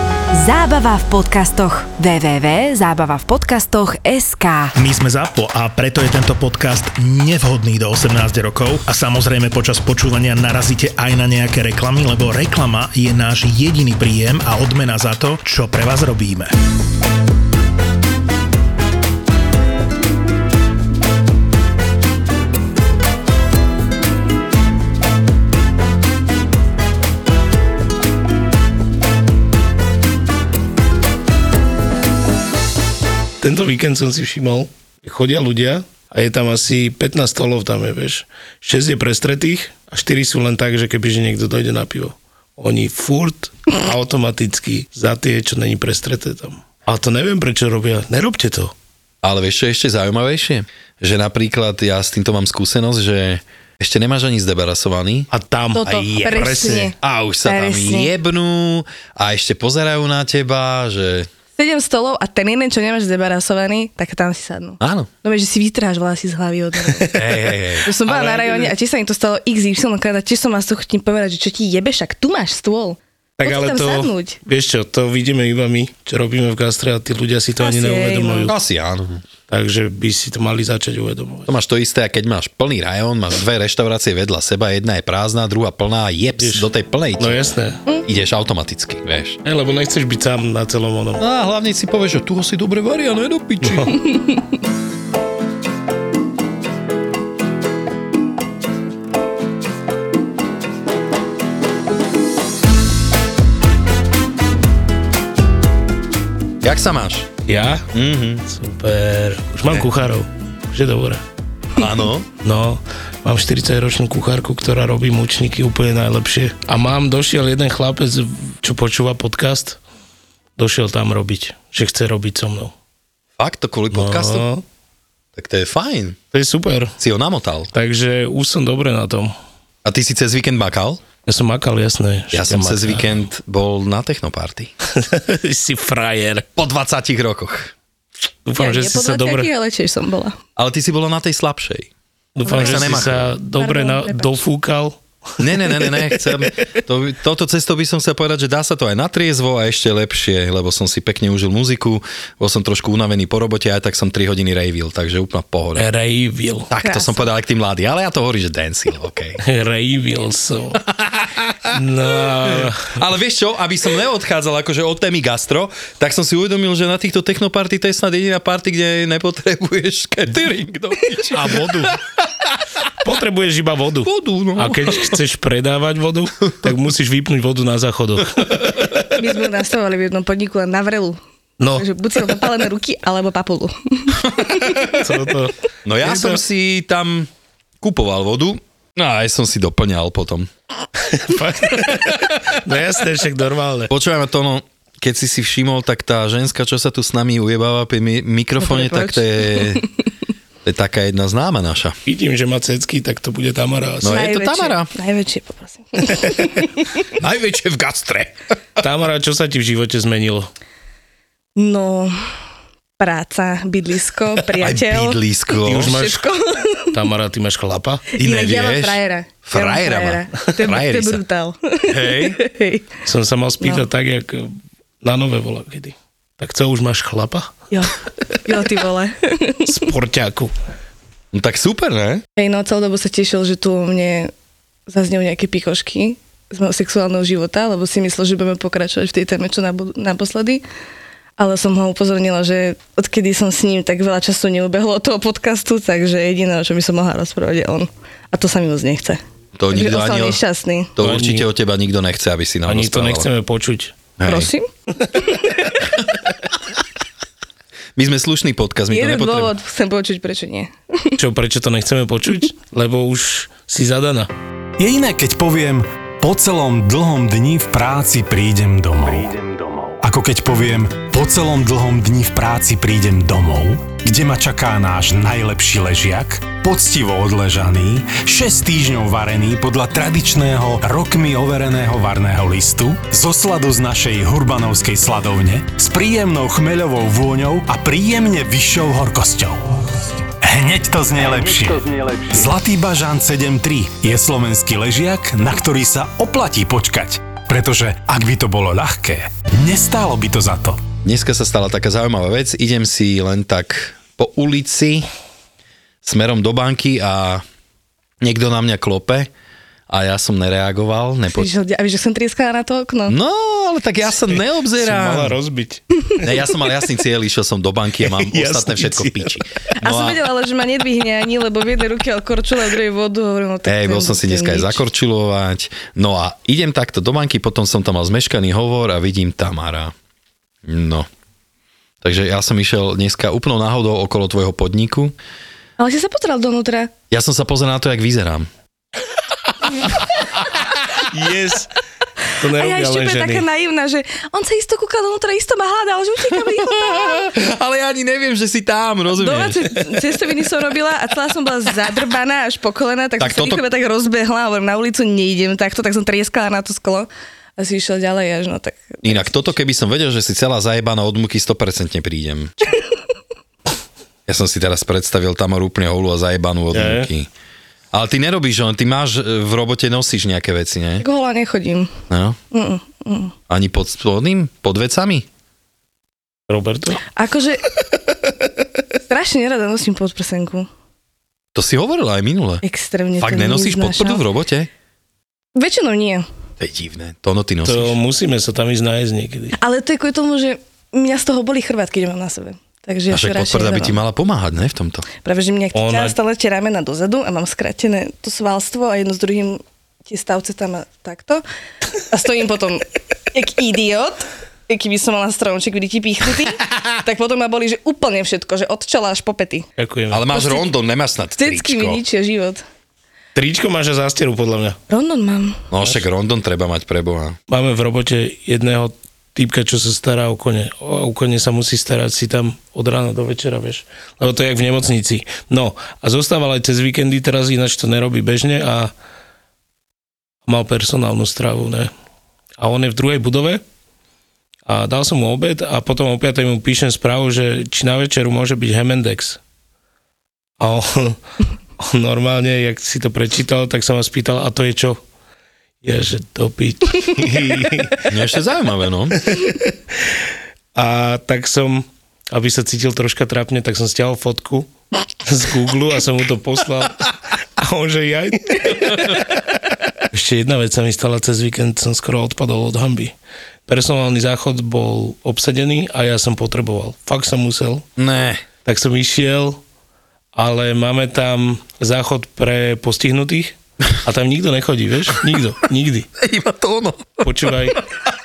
Zábava v podcastoch. www.zábavavpodcastoch.sk My sme ZAPO a preto je tento podcast nevhodný do 18 rokov a samozrejme počas počúvania narazíte aj na nejaké reklamy, lebo reklama je náš jediný príjem a odmena za to, čo pre vás robíme. Tento víkend som si všimol, že chodia ľudia a je tam asi 15 stolov tam je, vieš. 6 je prestretých a 4 sú len tak, že kebyže niekto dojde na pivo. Oni furt automaticky za tie, čo není prestreté tam. A to neviem, prečo robia. Nerobte to. Ale vieš, čo je ešte zaujímavejšie? Že napríklad ja s týmto mám skúsenosť, že ešte nemáš ani zdebarasovaný A tam Toto, aj je. presne. a už sa tam Presne. jebnú a ešte pozerajú na teba, že 7 stolov a ten jeden, čo nemáš zebarasovaný, tak tam si sadnú. áno. No vieš, že si vytráš vlasy z hlavy od Hej, hej, hej. Že som bola na rajone teda. a tiež sa im to stalo XY krát a tiež som vás tu chutím povedať, že čo ti jebe, však tu máš stôl. Tak Poď ale tam to, sadnúť. vieš čo, to vidíme iba my, čo robíme v gastre a tí ľudia si to ani Asi hej, no. neuvedomujú. Asi áno. Takže by si to mali začať To uvedomovať. máš to isté, a keď máš plný rajón, máš dve reštaurácie vedľa seba, jedna je prázdna, druhá plná, jeps, do tej plnej No jasné. ideš automaticky, vieš. Ne, lebo nechceš byť sám na celom onom. No a hlavne si povieš, že tu ho si dobre varia, ne do piči. Jak sa máš? Ja? Mhm, Mm-hmm. Super. Už mám kuchárov. Už je dobré. Áno. No, mám 40-ročnú kuchárku, ktorá robí mučníky úplne najlepšie. A mám, došiel jeden chlapec, čo počúva podcast, došiel tam robiť, že chce robiť so mnou. Fakt to kvôli podcastu? No, Tak to je fajn. to je super. Si ho namotal. Takže už som dobre na tom. A ty si cez víkend makal? Ja som makal, jasné. Ja že som maká. cez víkend bol na technoparty. si frajer. Po 20 rokoch. Dúfam, Ja že nie si po sa 20, dobre, ale tiež som bola. Ale ty si bola na tej slabšej. dúfam, Tak že sa si nemá. sa dobre na, Pardon, prepáč. dofúkal. Ne, ne, ne, ne, ne chcem, to, toto cestou by som chcel povedať, že dá sa to aj na triezvo a ešte lepšie, lebo som si pekne užil muziku, bol som trošku unavený po robote, aj tak som 3 hodiny rejvil, takže E, úplná pohoda. Rejvil. Tak to krásne. som povedal aj k tým mladým, ale ja to hovorím, že dancil, OK. Rejvil som. No, Ale vieš čo, aby som neodchádzal akože od témy gastro, tak som si uvedomil, že na týchto technoparty to je snad jediná party, kde nepotrebuješ catering. no. Do piči. a vodu. Potrebuješ iba vodu. Vodu, no. A keď chceš predávať vodu, tak musíš vypnúť vodu na záchodoch. My sme nastavovali v jednom podniku len na vrelu. No, Takže buď si mal popálené ruky, alebo papulu. co to... No ja Je som to- si tam kupoval vodu, no a aj som si doplňal potom. Fakt. No jasné, však normálne. Počúvame to, no, keď si si všimol, tak tá ženská, čo sa tu s nami ujebáva pri mi- mikrofóne, Dobre, tak to je, to je taká jedna známa naša. Vidím, že má cecky, tak to bude Tamara asi. No. No. je to Najväčšie- Tamara. Najväčšie, poprosím. Najväčšie v gastre. Tamara, čo sa ti v živote zmenilo? No, práca, Aj bydlisko, priateľ. bydlisko. Ty už máš... Všetko. Tamara, ty máš chlapa? Ty Inak ja mám nevieš? frajera. Frajera ja má. mám frajera. To je, to Frajeri je sa. brutál. Hej. Hej. Som sa mal No. spýtať tak, jak na nové volá kedy. Tak co, už máš chlapa? Jo, jo, ty vole. Sporťáku. No tak super, ne? Hej, no celú dobu sa tešil, že tu u mne zaznejú nejaké pikošky z mojho sexuálneho života, lebo si myslel, že budeme pokračovať v tej téme čo nabo- naposledy. Ale som ho upozornila, že odkedy som s ním tak veľa času neubehlo od toho podcastu, takže jediné, o čo by som mohla rozprávať je on. A to sa mi moc nechce. To Takže nikto ostal ani... nešťastný. To Ani- určite od teba nikto nechce, aby si nám Ani to rozprával. nechceme počuť. Hej. Prosím? My sme slušný podcast, my to Jeden nepotrebujeme. dôvod chcem počuť, prečo nie. Čo, prečo to nechceme počuť? Lebo už si zadaná. Je iné, keď poviem, po celom dlhom dni v práci prídem domov. Ako keď poviem, po celom dlhom dni v práci prídem domov, kde ma čaká náš najlepší ležiak, poctivo odležaný, 6 týždňov varený podľa tradičného rokmi overeného varného listu, zo sladu z našej hurbanovskej sladovne, s príjemnou chmeľovou vôňou a príjemne vyššou horkosťou. Hneď to znie lepšie. Zlatý bažant 7.3 je slovenský ležiak, na ktorý sa oplatí počkať. Pretože ak by to bolo ľahké, nestálo by to za to. Dneska sa stala taká zaujímavá vec. Idem si len tak po ulici smerom do banky a niekto na mňa klope a ja som nereagoval. Nepo... Víš, a vieš, že som trieskala na to okno. No, ale tak ja sa Som mala neobzerám. rozbiť. Ne, ja som mal jasný cieľ, išiel som do banky a mám Jasný ostatné všetko v cieľ. piči. No a som vedela, ale že ma nedvihne ani, lebo v jednej ruke mal korčula, v druhej vodu. Hovorím, no, tak Hej, to bol je- som si to je dneska aj nič. zakorčilovať. No a idem takto do banky, potom som tam mal zmeškaný hovor a vidím Tamara. No. Takže ja som išiel dneska úplnou náhodou okolo tvojho podniku. Ale si sa potral donútra. Ja som sa pozeral na to, jak vyzerám. Yes. To A ja nerobia ešte len úplne ženy. taká naivná, že on sa isto kúka donútra, isto ma hľadal, že utekam rýchlo tam. Ale ja ani neviem, že si tam, Domáce cestoviny som robila a celá som bola zadrbaná až po kolena, tak, Tak tak som toto- toto... tak rozbehla, hovorím, na ulicu neidem takto, tak som trieskala na to sklo a si išla ďalej až, no tak... Inak toto, keby som vedel, že si celá zajebaná od muky 100% prídem. Ja som si teraz predstavil Tamaru úplne holú a zajebanú od Je. muky. Ale ty nerobíš, len ty máš e, v robote nosíš nejaké veci, ne? Tak hola nechodím. No. Mm, mm. Ani pod spodným? Pod vecami? Roberto? Akože... strašne nerada nosím podprsenku. To si hovorila aj minule. Extrémne Fakt to nenosíš podprdu v neznášam. robote? Väčšinou nie. To je divné. To no ty To nosíš. musíme sa tam ísť nájsť niekedy. Ale to je kvôli tomu, že mňa z toho boli chrbát, keď mám na sebe. A Takže ja si však radšej podprda by nedávam. ti mala pomáhať, ne, v tomto. Práve, že mňa Ona- Ona... stále tie ramena dozadu a mám skrátené to svalstvo a jedno s druhým tie stavce tam a takto. A stojím potom, jak idiot, aký by som mala stromček, vidíte, pichnutý, tak potom ma boli, že úplne všetko, že od čela až po pety. Ďakujeme. Ale máš rondon, nemáš snad Cecky tričko. mi ničia život. Tričko máš a zásteru, podľa mňa. Rondon mám. No však rondon treba mať pre Boha. Máme v robote jedného typka, čo sa stará o kone. O, o kone sa musí starať si tam od rána do večera, vieš. Lebo to je jak v nemocnici. No, a zostával aj cez víkendy, teraz ináč to nerobí bežne a mal personálnu stravu, ne. A on je v druhej budove a dal som mu obed a potom o 5. mu píšem správu, že či na večeru môže byť Hemendex. A on, on normálne, jak si to prečítal, tak sa ma spýtal, a to je čo? Ja, že to piči. No ešte zaujímavé, no. A tak som, aby sa cítil troška trápne, tak som stiahol fotku z Google a som mu to poslal. A on že jaj. Ešte jedna vec sa mi stala cez víkend, som skoro odpadol od hamby. Personálny záchod bol obsadený a ja som potreboval. Fakt som musel. Ne. Tak som išiel, ale máme tam záchod pre postihnutých a tam nikto nechodí, vieš? Nikto, nikdy. Iba to ono. Počúvaj.